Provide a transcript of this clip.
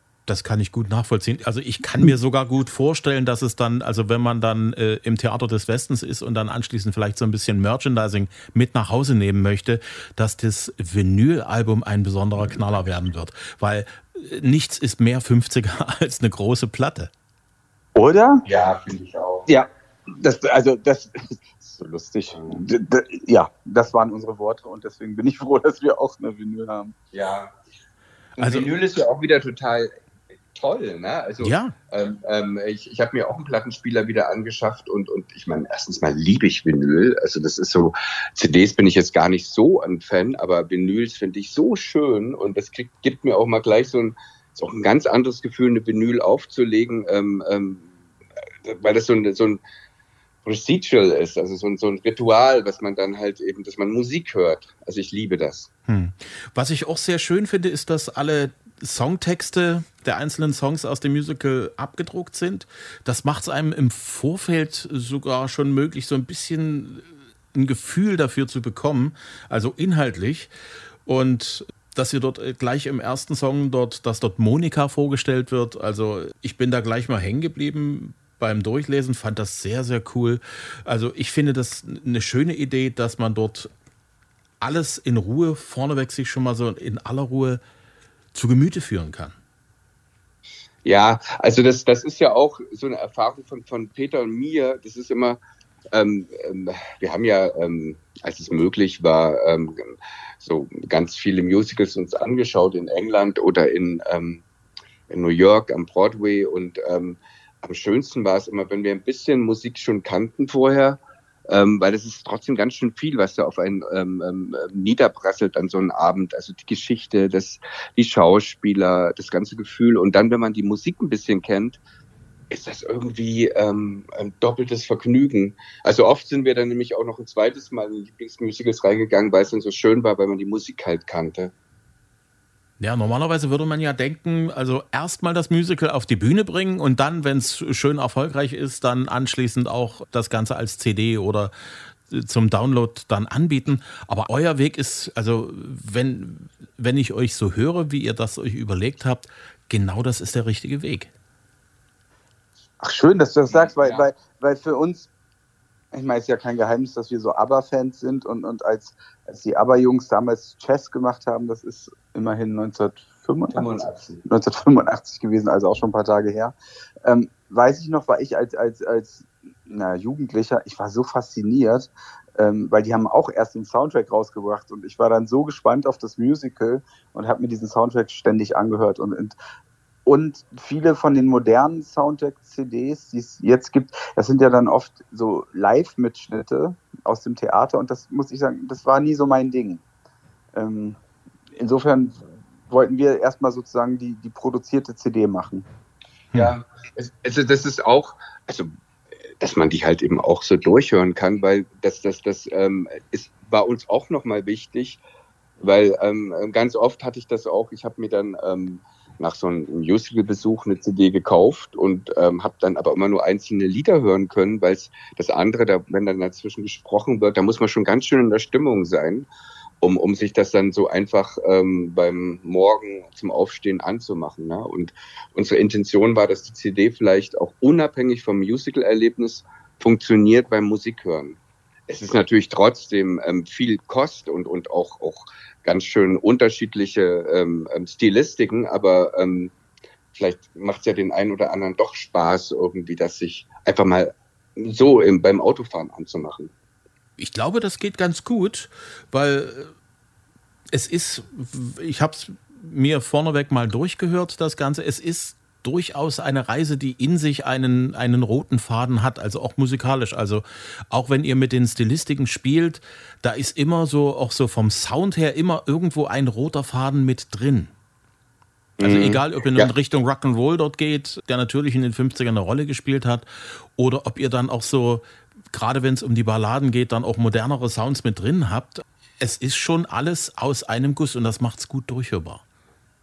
Das kann ich gut nachvollziehen. Also ich kann mir sogar gut vorstellen, dass es dann, also wenn man dann äh, im Theater des Westens ist und dann anschließend vielleicht so ein bisschen Merchandising mit nach Hause nehmen möchte, dass das Vinylalbum ein besonderer Knaller werden wird. Weil äh, nichts ist mehr 50er als eine große Platte. Oder? Ja, finde ich auch. Ja, das, also das ist so lustig. Ja, das waren unsere Worte und deswegen bin ich froh, dass wir auch eine Vinyl haben. Ja. also, Vinyl ist ja auch wieder total toll. Ne? Also ja. ähm, ähm, ich, ich habe mir auch einen Plattenspieler wieder angeschafft und, und ich meine, erstens mal liebe ich Vinyl. Also das ist so, CDs bin ich jetzt gar nicht so ein Fan, aber Vinyls finde ich so schön und das kriegt, gibt mir auch mal gleich so ein, ist auch ein ganz anderes Gefühl, eine Vinyl aufzulegen, ähm, ähm, weil das so ein, so ein Procedural ist, also so ein, so ein Ritual, was man dann halt eben, dass man Musik hört. Also ich liebe das. Hm. Was ich auch sehr schön finde, ist, dass alle Songtexte der einzelnen Songs aus dem Musical abgedruckt sind. Das macht es einem im Vorfeld sogar schon möglich, so ein bisschen ein Gefühl dafür zu bekommen, also inhaltlich. Und dass ihr dort gleich im ersten Song dort, dass dort Monika vorgestellt wird. Also ich bin da gleich mal hängen geblieben beim Durchlesen, fand das sehr, sehr cool. Also ich finde das eine schöne Idee, dass man dort alles in Ruhe vorneweg sich schon mal so in aller Ruhe zu Gemüte führen kann. Ja, also das, das ist ja auch so eine Erfahrung von, von Peter und mir. Das ist immer, ähm, ähm, wir haben ja, ähm, als es möglich war, ähm, so ganz viele Musicals uns angeschaut in England oder in, ähm, in New York am Broadway und ähm, am schönsten war es immer, wenn wir ein bisschen Musik schon kannten vorher ähm, weil es ist trotzdem ganz schön viel, was da auf einen ähm, ähm, niederprasselt an so einem Abend. Also die Geschichte, das, die Schauspieler, das ganze Gefühl. Und dann, wenn man die Musik ein bisschen kennt, ist das irgendwie ähm, ein doppeltes Vergnügen. Also oft sind wir dann nämlich auch noch ein zweites Mal in Lieblingsmusicals reingegangen, weil es dann so schön war, weil man die Musik halt kannte. Ja, normalerweise würde man ja denken, also erstmal das Musical auf die Bühne bringen und dann, wenn es schön erfolgreich ist, dann anschließend auch das Ganze als CD oder äh, zum Download dann anbieten. Aber euer Weg ist, also wenn, wenn ich euch so höre, wie ihr das euch überlegt habt, genau das ist der richtige Weg. Ach, schön, dass du das sagst, weil, ja. weil, weil für uns ich meine, es ist ja kein Geheimnis, dass wir so ABBA-Fans sind und, und als, als die ABBA-Jungs damals Chess gemacht haben, das ist immerhin 1985, 1985 gewesen, also auch schon ein paar Tage her, ähm, weiß ich noch, war ich als, als, als na, Jugendlicher, ich war so fasziniert, ähm, weil die haben auch erst den Soundtrack rausgebracht und ich war dann so gespannt auf das Musical und habe mir diesen Soundtrack ständig angehört und, und und viele von den modernen Soundtrack-CDs, die es jetzt gibt, das sind ja dann oft so Live-Mitschnitte aus dem Theater und das muss ich sagen, das war nie so mein Ding. Ähm, insofern wollten wir erstmal sozusagen die, die produzierte CD machen. Ja, also das ist auch, also dass man die halt eben auch so durchhören kann, weil das, das, das ähm, ist, war uns auch nochmal wichtig, weil ähm, ganz oft hatte ich das auch, ich habe mir dann ähm, nach so einem Musical-Besuch eine CD gekauft und ähm, habe dann aber immer nur einzelne Lieder hören können, weil das andere, da, wenn dann dazwischen gesprochen wird, da muss man schon ganz schön in der Stimmung sein, um, um sich das dann so einfach ähm, beim Morgen zum Aufstehen anzumachen. Ne? Und unsere Intention war, dass die CD vielleicht auch unabhängig vom Musical-Erlebnis funktioniert beim Musikhören. Es ist natürlich trotzdem ähm, viel Kost und, und auch, auch ganz schön unterschiedliche ähm, ähm, Stilistiken, aber ähm, vielleicht macht es ja den einen oder anderen doch Spaß, irgendwie das sich einfach mal so im, beim Autofahren anzumachen. Ich glaube, das geht ganz gut, weil es ist, ich habe es mir vorneweg mal durchgehört, das Ganze. Es ist durchaus eine Reise, die in sich einen, einen roten Faden hat, also auch musikalisch. Also auch wenn ihr mit den Stilistiken spielt, da ist immer so, auch so vom Sound her, immer irgendwo ein roter Faden mit drin. Also mhm. egal, ob ihr ja. in Richtung Rock'n'Roll dort geht, der natürlich in den 50ern eine Rolle gespielt hat, oder ob ihr dann auch so, gerade wenn es um die Balladen geht, dann auch modernere Sounds mit drin habt. Es ist schon alles aus einem Guss und das macht es gut durchhörbar.